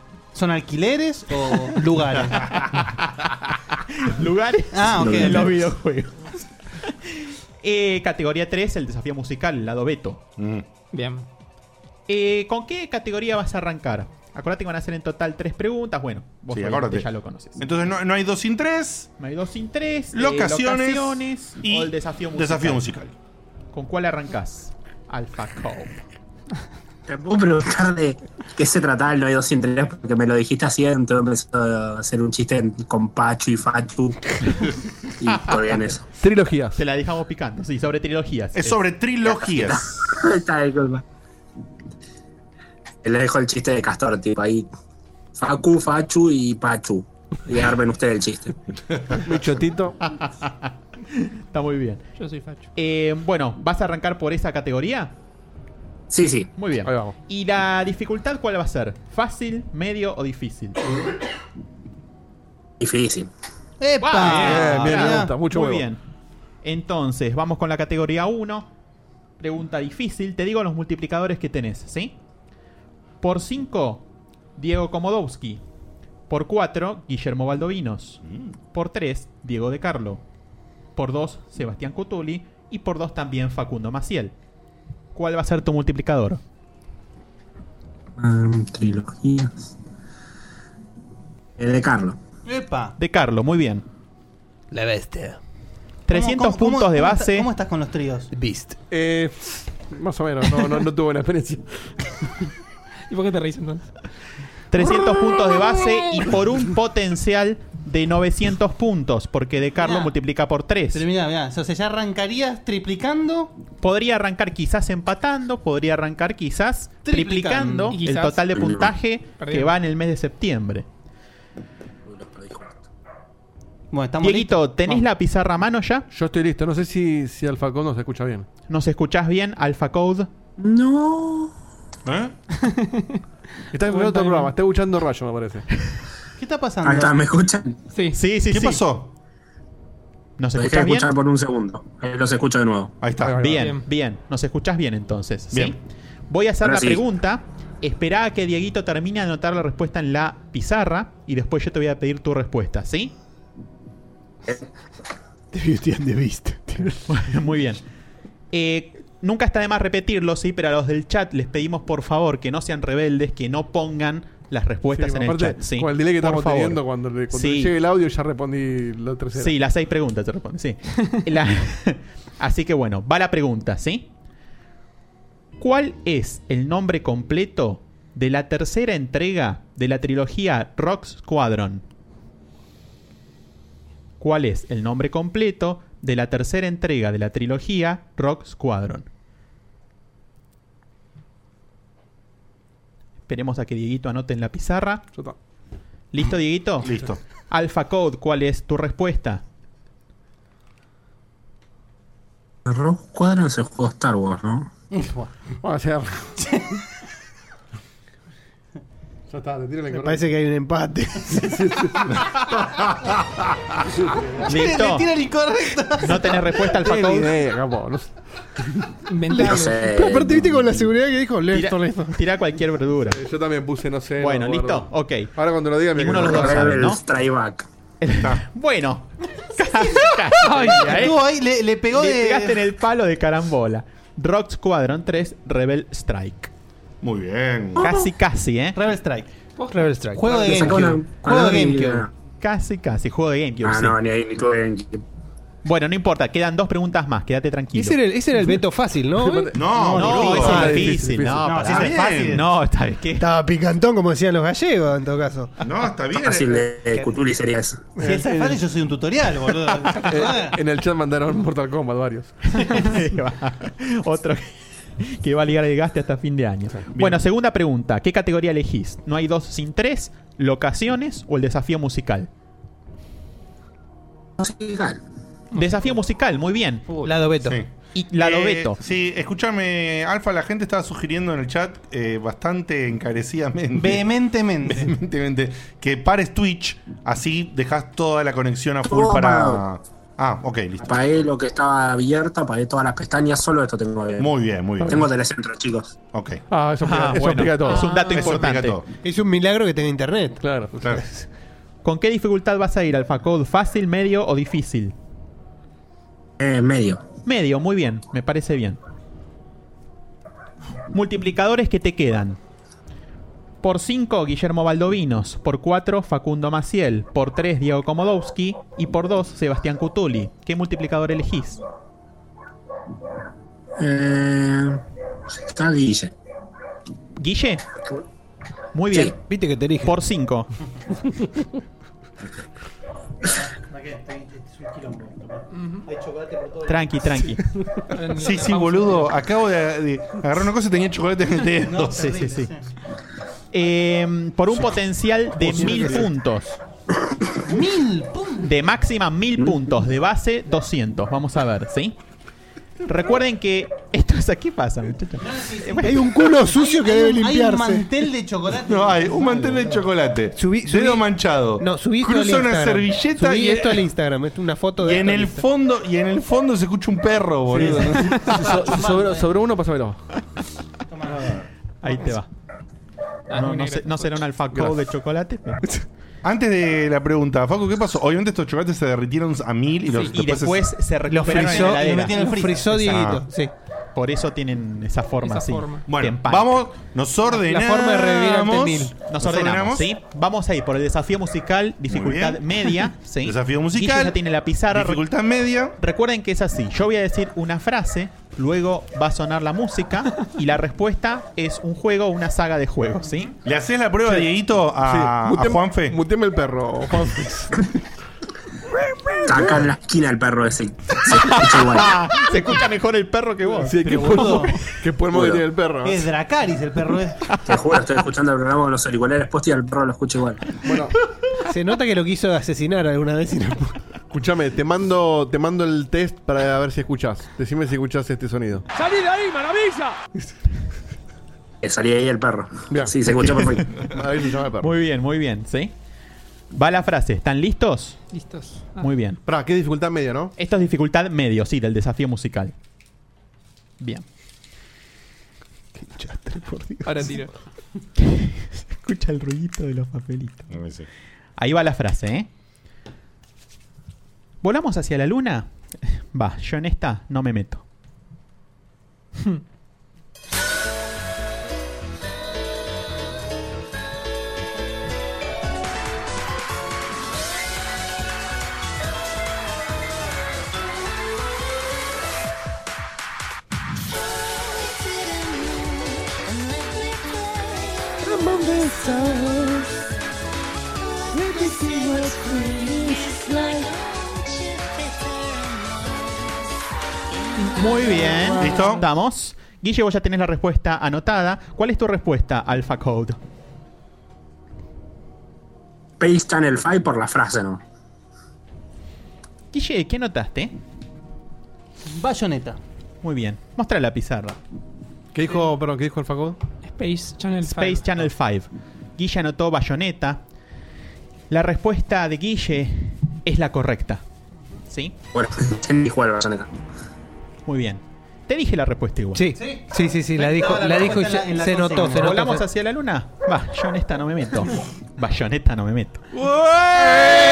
¿Son alquileres o lugares? Lugares Ah, ok. en los videojuegos. Eh, categoría 3. El desafío musical, el lado Beto. Mm. Bien. Eh, ¿Con qué categoría vas a arrancar? Acordate que van a ser en total 3 preguntas. Bueno, vos Sí, obviamente acordate. ya lo conoces. Entonces, no, no hay dos sin tres. No hay 2 sin 3. Eh, Locaciones y o el desafío musical. Desafío musical. ¿Con cuál arrancás? Alpha Code. Te puedo preguntar de qué se trataba el 9203 porque me lo dijiste así, entonces empezó a hacer un chiste en- con Pachu y Fachu. y colgué en eso. Trilogías. Se la dejamos picando. Sí, sobre trilogías. Es sobre trilogías. Está de culpa. Le dejo el chiste de Castor, tipo ahí. Facu, Fachu y Pachu. Y armen ustedes el chiste. Michotito. Está muy bien. Yo soy facho. Eh, bueno, ¿vas a arrancar por esa categoría? Sí, sí. Muy bien. ¿Y la dificultad cuál va a ser? ¿Fácil, medio o difícil? Difícil. ¡Epa! Ah, Bien, bien, mirá. me gusta, mucho Muy huevo. bien. Entonces, vamos con la categoría 1. Pregunta difícil. Te digo los multiplicadores que tenés, ¿sí? Por 5, Diego Komodowski. Por 4, Guillermo Baldovinos. Por 3, Diego De Carlo. Por 2, Sebastián Cutuli. Y por 2 también Facundo Maciel. ¿Cuál va a ser tu multiplicador? Mm, trilogías. El de Carlos. ¡Epa! De Carlo, muy bien. La bestia. 300 ¿Cómo- cómo- puntos de cómo está- base. ¿Cómo estás con los tríos? Beast. Eh, más o menos, no, no, no tuve buena experiencia. ¿Y por qué te reís entonces? 300 puntos de base y por un potencial de 900 puntos, porque De Carlo Mirá. multiplica por 3. Pero mirá, mirá, o sea, ya arrancarías triplicando. Podría arrancar quizás empatando, podría arrancar quizás Triplicando. triplicando Y quizás- el total de puntaje que Perdiendo. va en el mes de septiembre. Bueno, estamos Dieguito, ¿tenés Vamos. la pizarra a mano ya? Yo estoy listo, no sé si, si al Falcón nos escucha bien. ¿Nos escuchás bien, Alpha Code? No. ¿Eh? Está en otro Cuéntame. programa, está escuchando Rayo, me parece. ¿Qué está pasando? Ah, está, ¿me escuchan? Sí. Sí, sí, ¿Qué sí. pasó? ¿Nos Los dejé de escuchás bien? escuchar por un segundo. Eh, Los escucho de nuevo. Ahí está. Bien, bien. Nos escuchás bien entonces. ¿sí? Bien. Voy a hacer Ahora la sí. pregunta. Esperá a que Dieguito termine de anotar la respuesta en la pizarra y después yo te voy a pedir tu respuesta, ¿sí? Beauty and the Beast. Muy bien. Eh, nunca está de más repetirlo, sí, pero a los del chat les pedimos por favor que no sean rebeldes, que no pongan las respuestas Sí, en el aparte, chat. Sí, Con el delay que por estamos favor. teniendo, cuando, le- cuando Sí. llegue el audio ya respondí la tercera. Sí, las seis preguntas te responde, sí. La- Así que bueno, va la pregunta, ¿sí? ¿Cuál es el nombre completo de la tercera entrega de la trilogía Rock Squadron? ¿Cuál es el nombre completo de la tercera entrega de la trilogía Rock Squadron? Esperemos a que Dieguito anote en la pizarra. ¿Listo, Dieguito? Listo. Alpha Code, ¿cuál es tu respuesta? Rock Squadron es el juego Star Wars, ¿no? Vamos a hacer. ya está, te tiro la Me parece que hay un empate. Listo. Le tira el incorrecto. No tenés respuesta, Alpha Tiene Code. idea, Inventalo. No sé. Pero aparte, viste con la seguridad que dijo, Tira, Lester, Lester. tira cualquier verdura. Yo también puse, no sé. Bueno, no me listo. acuerdo. Ok. Ahora cuando lo diga, me Ninguno de los dos sabe, ¿no? Bueno. Ay, ya, eh. Estuvo ahí, le, le pegó Le de. pegaste en el palo de carambola. Rock Squadron 3, Rebel Strike. Muy bien. Casi, casi, ¿eh. Rebel Strike. Rebel Strike. Juego de Le sacó GameCube. una- Juego una- de GameCube. Casi, casi. Juego de GameCube. Ah, sí. no, ni ahí ni tuve GameCube. Bueno, no importa. Quedan dos preguntas más. Quédate tranquilo. Ese era, el, ese era el veto fácil, ¿no? No, no, ese es Ah, difícil, no, pará. ese Está bien. No, está bien. Estaba picantón, como decían los gallegos, en todo caso. No, está bien. Fácil de Cutuli sería eso. Si esa es fácil, yo soy un tutorial, boludo. Eh, en el chat mandaron Mortal Kombat varios. Otro que- que va a ligar el gasto hasta fin de año. Bueno, segunda pregunta. ¿Qué categoría elegís? ¿No hay dos sin tres? ¿Locaciones o el desafío musical? Musical. Desafío musical, muy bien. Lado Beto. Y lado Eh, Beto. Sí, escúchame, Alfa, la gente estaba sugiriendo en el chat eh, bastante encarecidamente. Vehementemente. Vehementemente. Que pares Twitch, así dejas toda la conexión a full Todo para. apagado. Ah, ok, listo. Apagué lo que estaba abierto, apagué todas las pestañas, solo esto tengo abierto. Muy bien, muy bien. Tengo telecentro, chicos. Ok. Ah, eso explica, eso explica todo. Ah, Es un milagro que tenga internet. Claro. ¿Con qué dificultad vas a ir, Alpha Code? ¿Fácil, medio o difícil? medio. Medio, muy bien. Me parece bien. Multiplicadores que te quedan. Por 5, Guillermo Baldovinos. Por 4, Facundo Maciel. Por 3, Diego Komodowski. Y por 2, Sebastián Cutuli. ¿Qué multiplicador elegís? Eh, está Guille. ¿Guille? Muy bien. Viste que te dije. Por 5. Hay chocolate por todo. Tranqui, tranqui. Sí, sí, boludo. Acabo de, de agarrar una cosa y tenía chocolate en el dedo. sí, sí, sí. Eh, por un potencial de mil puntos. Mil De máxima Mm. mil puntos. De base 200. Vamos a ver, ¿sí? Recuerden que. Esto es aquí pasa, muchachos. Hay un culo sucio que debe Eh, Hay un limpiarse. mantel de chocolate. No, hay un mantel de chocolate. dedo manchado. No, subí esto Cruza al una Instagram. servilleta Subí y esto al Instagram. Es una foto de. Y en esto al el Instagram. fondo, y en el fondo se escucha un perro, boludo. Si so- si sobró, sobró uno, pásamelo. Ahí te va. Ah, No, muy no negro. se- no será un alfacó Gracias. de chocolate. pero- Antes de la pregunta, Facu, ¿qué pasó? Obviamente estos chocolates se derritieron a mil y, los, Sí, y después se- se Los recuperaron en frizó- la heladera. los metieron en el Los freezer. frizó Dieguito, Ah. sí. Por eso tienen esa forma Esa así. forma. Bueno, vamos, nos ordenamos. La forma de revivir ante mil. Nos, Nos ordenamos, ordenamos. ¿sí? Vamos ahí por el desafío musical, dificultad bien. media, ¿sí? Desafío musical, Guille ya tiene la pizarra. dificultad media. Recuerden que es así. Yo voy a decir una frase, luego va a sonar la música y la respuesta es un juego o una saga de juegos, ¿sí? ¿Le haces la prueba, Dieguito, a, Sí. a Juanfe? Muteme el perro, Juanfe. Está acá en la esquina el perro ese. Se escucha igual. Se escucha mejor el perro que vos. Sí, qué boludo. polvo, qué polvo que Bueno. tiene el perro. Es Dracaris el perro. es. Te juro, estoy escuchando el programa con los auriculares puestos y el perro lo escucha igual. Se nota que lo quiso asesinar alguna vez y no pudo. Escúchame, te mando, te mando el test para ver si escuchás. Decime si escuchás este sonido. ¡Salí de ahí, maravilla! Que salía Eh, ahí el perro. Sí, se escucha perfecto. Muy bien, muy bien, ¿sí? Va la frase. ¿Están listos? Listos. Muy bien. Pra, ¿qué dificultad media, no? Esto es dificultad medio, sí, del desafío musical. Bien. Ahora tiro. Escucha el ruidito de los papelitos. Ahí va la frase, ¿eh? ¿Volamos hacia la luna? Va, yo en esta no me meto. Muy bien. ¿Listo? Estamos. Guille, vos ya tenés la respuesta anotada. ¿Cuál es tu respuesta, Alpha Code? Paste Channel 5 por la frase, ¿no? Guille, ¿qué notaste? Bayoneta. Muy bien. Mostra la pizarra. ¿Qué dijo, perdón, qué dijo Alpha Code? Space Channel 5. Space Channel 5. Guille anotó bayoneta. La respuesta de Guille es la correcta. ¿Sí? Bueno, ¿quién dijo el Bayonetta? Muy bien. Te dije la respuesta igual. Sí, sí, sí, sí, la dijo, la dijo y ya se notó, se notó. ¿Volamos hacia la luna? Va, yo en esta no me meto. Va, yo en esta no me meto.